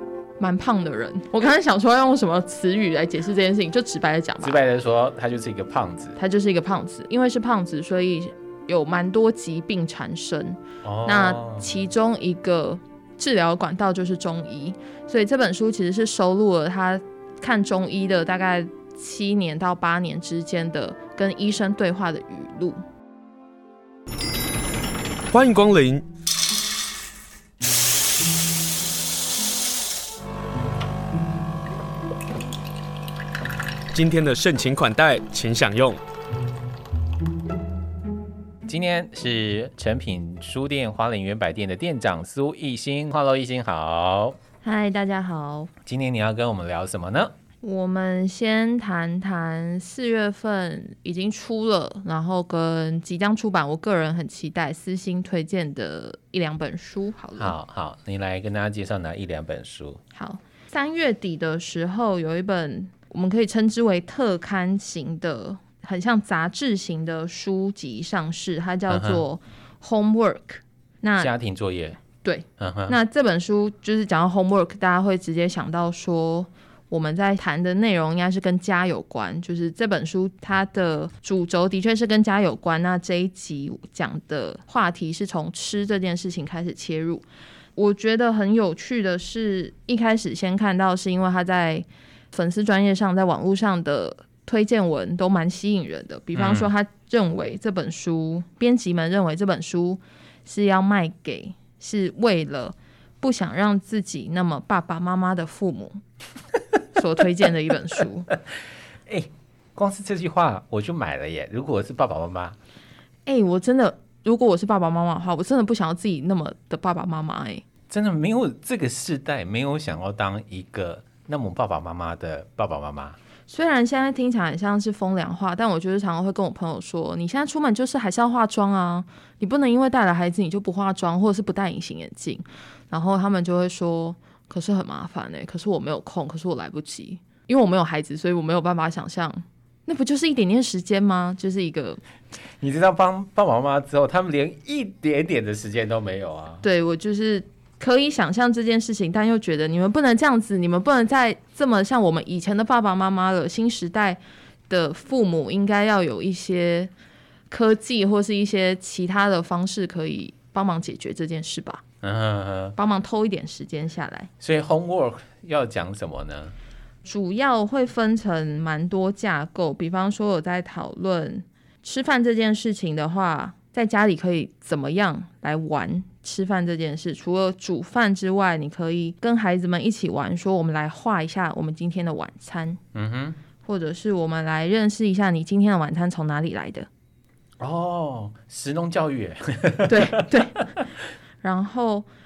蛮胖的人。我刚才想说要用什么词语来解释这件事情，就直白的讲吧。直白的说，他就是一个胖子。他就是一个胖子，因为是胖子，所以有蛮多疾病缠身。哦。那其中一个治疗管道就是中医，所以这本书其实是收录了他看中医的大概七年到八年之间的跟医生对话的语录。欢迎光临。今天的盛情款待，请享用。今天是诚品书店花莲远百店的店长苏奕昕，Hello，奕昕好。嗨，大家好。今天你要跟我们聊什么呢？我们先谈谈四月份已经出了，然后跟即将出版，我个人很期待、私心推荐的一两本书。好了，好好，你来跟大家介绍哪一两本书？好，三月底的时候有一本我们可以称之为特刊型的，很像杂志型的书籍上市，它叫做 Homework。那家庭作业。对，那这本书就是讲到 Homework，大家会直接想到说。我们在谈的内容应该是跟家有关，就是这本书它的主轴的确是跟家有关。那这一集讲的话题是从吃这件事情开始切入。我觉得很有趣的是，一开始先看到是因为他在粉丝专业上，在网络上的推荐文都蛮吸引人的。比方说，他认为这本书，编辑们认为这本书是要卖给，是为了不想让自己那么爸爸妈妈的父母。所推荐的一本书，哎、欸，光是这句话我就买了耶！如果我是爸爸妈妈，哎、欸，我真的，如果我是爸爸妈妈的话，我真的不想要自己那么的爸爸妈妈，哎，真的没有这个世代没有想要当一个那么爸爸妈妈的爸爸妈妈。虽然现在听起来很像是风凉话，但我就是常常会跟我朋友说，你现在出门就是还是要化妆啊，你不能因为带了孩子你就不化妆，或者是不戴隐形眼镜，然后他们就会说。可是很麻烦哎、欸，可是我没有空，可是我来不及，因为我没有孩子，所以我没有办法想象，那不就是一点点时间吗？就是一个，你知道帮爸爸妈妈之后，他们连一点点的时间都没有啊。对，我就是可以想象这件事情，但又觉得你们不能这样子，你们不能再这么像我们以前的爸爸妈妈了。新时代的父母应该要有一些科技或是一些其他的方式，可以帮忙解决这件事吧。嗯，帮忙偷一点时间下来。所以 homework 要讲什么呢？主要会分成蛮多架构，比方说我在讨论吃饭这件事情的话，在家里可以怎么样来玩吃饭这件事？除了煮饭之外，你可以跟孩子们一起玩，说我们来画一下我们今天的晚餐。嗯哼，或者是我们来认识一下你今天的晚餐从哪里来的。哦，食农教育。对对。然后，